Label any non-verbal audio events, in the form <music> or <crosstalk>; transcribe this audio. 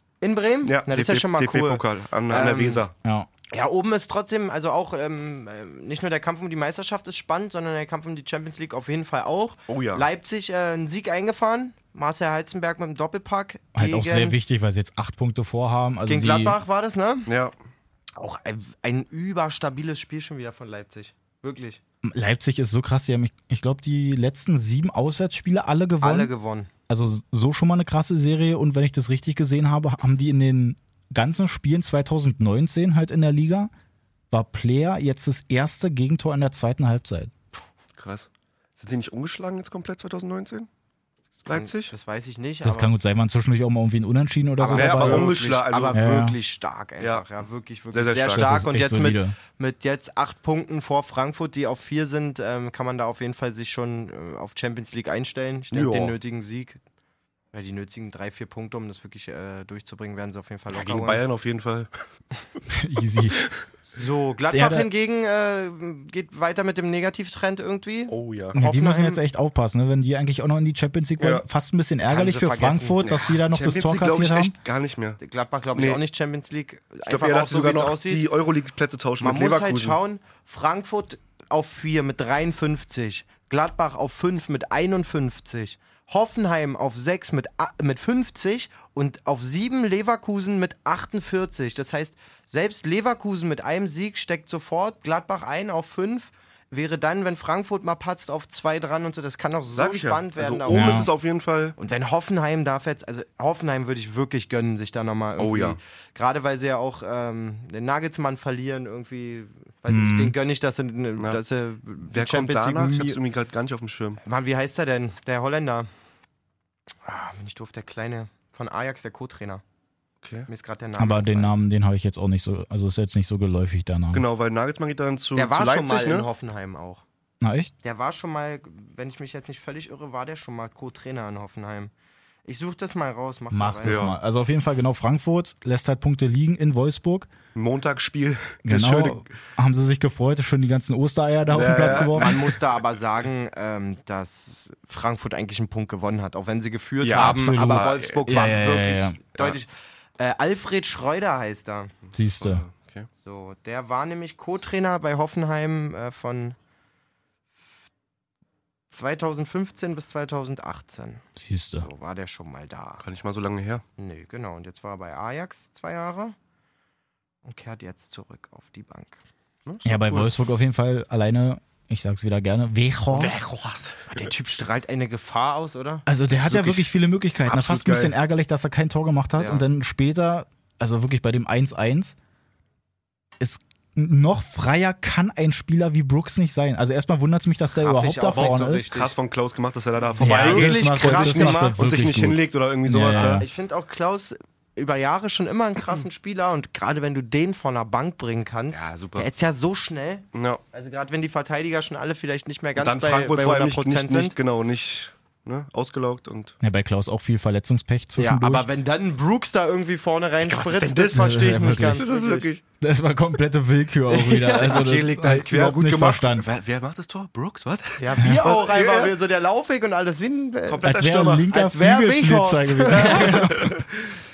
In Bremen? Ja, Na, das ist ja DFB schon mal cool. DFB-Pokal an, an der Ähm, Weser. Ja. Ja, oben ist trotzdem, also auch ähm, ähm, nicht nur der Kampf um die Meisterschaft ist spannend, sondern der Kampf um die Champions League auf jeden Fall auch. Oh ja. Leipzig äh, einen Sieg eingefahren. Marcel Heizenberg mit dem Doppelpack. Halt gegen, auch sehr wichtig, weil sie jetzt acht Punkte vorhaben. Also Gegen die, Gladbach war das, ne? Ja, Auch ein, ein überstabiles Spiel schon wieder von Leipzig. Wirklich. Leipzig ist so krass. Die haben, ich, ich glaube, die letzten sieben Auswärtsspiele alle gewonnen. Alle gewonnen. Also so schon mal eine krasse Serie und wenn ich das richtig gesehen habe, haben die in den ganzen Spielen 2019 halt in der Liga, war Player jetzt das erste Gegentor in der zweiten Halbzeit. krass. Sind die nicht umgeschlagen jetzt komplett 2019? Leipzig? Das weiß ich nicht. Das aber, kann gut sein, waren zwischendurch auch mal irgendwie ein Unentschieden oder so. Ja, aber dabei. um- wirklich, ungeschlagen, also- aber Ja. wirklich stark einfach. Ja, wirklich, wirklich sehr, Sehr, sehr stark. stark. Das ist Und echt jetzt mit, solide. mit jetzt acht Punkten vor Frankfurt, die auf vier sind, ähm, kann man da auf jeden Fall sich schon äh, auf Champions League einstellen. Ich denke, Ja. den nötigen Sieg, oder die nötigen drei, vier Punkte, um das wirklich äh, durchzubringen, werden sie auf jeden Fall Ja, locker gegen holen. Bayern auf jeden Fall. <laughs> Easy. So, Ja, Gladbach da- hingegen äh, geht weiter mit dem Negativtrend irgendwie. Oh ja. Ja, die Hoffenheim- müssen jetzt echt aufpassen, ne? wenn die eigentlich auch noch in die Champions League wollen. Ja. Fast ein bisschen ärgerlich sie für vergessen. Frankfurt, dass sie da noch das Tor glaube kassiert ich, haben. echt gar nicht mehr. Gladbach glaube ich Nee. auch nicht Champions League. Ich glaube Einfach eher, auch dass sie so, wie sogar es noch aussieht. die Euroleague-Plätze tauschen Man mit muss halt Leverkusen. schauen, Frankfurt auf 4 mit 53, Gladbach auf 5 mit 51, Hoffenheim auf 6 mit, a- mit 50 und auf 7 Leverkusen mit 48. Das heißt, selbst Leverkusen mit einem Sieg steckt sofort Gladbach ein auf 5. Wäre dann, wenn Frankfurt mal patzt, auf 2 dran und so. Das kann doch so Sag ich ja. spannend Also werden. da oben oben. Ja. ist es auf jeden Fall. Und wenn Hoffenheim darf jetzt, also Hoffenheim würde ich wirklich gönnen, sich da nochmal irgendwie. Oh ja. Gerade weil sie ja auch ähm, den Nagelsmann verlieren, irgendwie, weiß ich nicht, den gönne ich, dass sie, ne, Mhm. Ja. dass sie Wer kommt danach? Ich hab's League. irgendwie gerade gar nicht auf dem Schirm. Mann, wie heißt er denn? Der Holländer. Ah, bin ich doof, der Kleine von Ajax, der Co-Trainer. Okay. Mir ist gerade der Name. Aber den entfallen. Namen, den habe ich jetzt auch nicht so, also ist jetzt nicht so geläufig der Name. Genau, weil Nagelsmann geht dann zu, Der zu war schon Leipzig, mal in ne? Hoffenheim auch. Na echt? Der war schon mal, wenn ich mich jetzt nicht völlig irre, war der schon mal Co-Trainer in Hoffenheim. Ich suche das mal raus. Mach Mach mal das rein. Ja. mal. Also auf jeden Fall genau Frankfurt lässt halt Punkte liegen in Wolfsburg. <laughs> Montagsspiel. Das Genau. schöne- Haben sie sich gefreut, schön die ganzen Ostereier da auf den Ja, Platz ja. geworfen. Man muss da aber sagen, ähm, dass Frankfurt eigentlich einen Punkt gewonnen hat, auch wenn sie geführt Ja, haben. absolut. Aber Wolfsburg Ja, war ja, ja, wirklich ja. deutlich. Äh, Alfred Schreuder heißt er. Siehst du. Okay. So, der war nämlich Co-Trainer bei Hoffenheim äh, von 2015 bis 2018. Siehst du. So war der schon mal da. Kann ich mal so lange her. Nö, genau. Und jetzt war er bei Ajax zwei Jahre und kehrt jetzt zurück auf die Bank. Ne, ist Ja, doch bei cool. Wolfsburg auf jeden Fall alleine, ich sag's wieder gerne, Wechhorst. oh, Der Typ strahlt eine Gefahr aus, oder? Also der Das hat ist ja wirklich wirklich viele Möglichkeiten. Na, absolut Fast ein bisschen geil. ärgerlich, dass er kein Tor gemacht hat. Ja. Und dann später, also wirklich bei dem 1-1, ist noch freier kann ein Spieler wie Brooks nicht sein. Also erstmal wundert es mich, dass der Raff ich überhaupt da auch nicht vorne so ist. richtig. Krass von Klaus gemacht, dass er da, da Ja, vorbeigeht wirklich macht er- krass macht er gemacht und sich wirklich nicht gut. hinlegt oder irgendwie sowas Ja, ja. da. Ich finde auch Klaus über Jahre schon immer <clears throat> einen krassen Spieler und gerade wenn du den von der Bank bringen kannst, Ja, super. der ist ja so schnell. Ja. Also gerade wenn die Verteidiger schon alle vielleicht nicht mehr ganz Dann bei, Frankfurt bei vor allem 100 nicht, nicht, Prozent nicht sind. genau, nicht ne, ausgelaugt und Ja, bei Klaus auch viel Verletzungspech Ja, zwischendurch. aber wenn dann Brooks da irgendwie vorne denn reinspritzt, das? das verstehe ich Ja, nicht wirklich. ganz. das ist wirklich. das war komplette Willkür auch <laughs> wieder. Also das Hier liegt ein hab ich quer überhaupt gut nicht gemacht. verstanden. Wer, wer macht das Tor? Brooks, was? Ja, wir Was- auch einfach, ja. wir so der Laufweg und alles. Wie ein, äh, Komplett Als wäre ein linker Als wär Flügelflitzer Wechhorst. gewesen. <laughs> <laughs>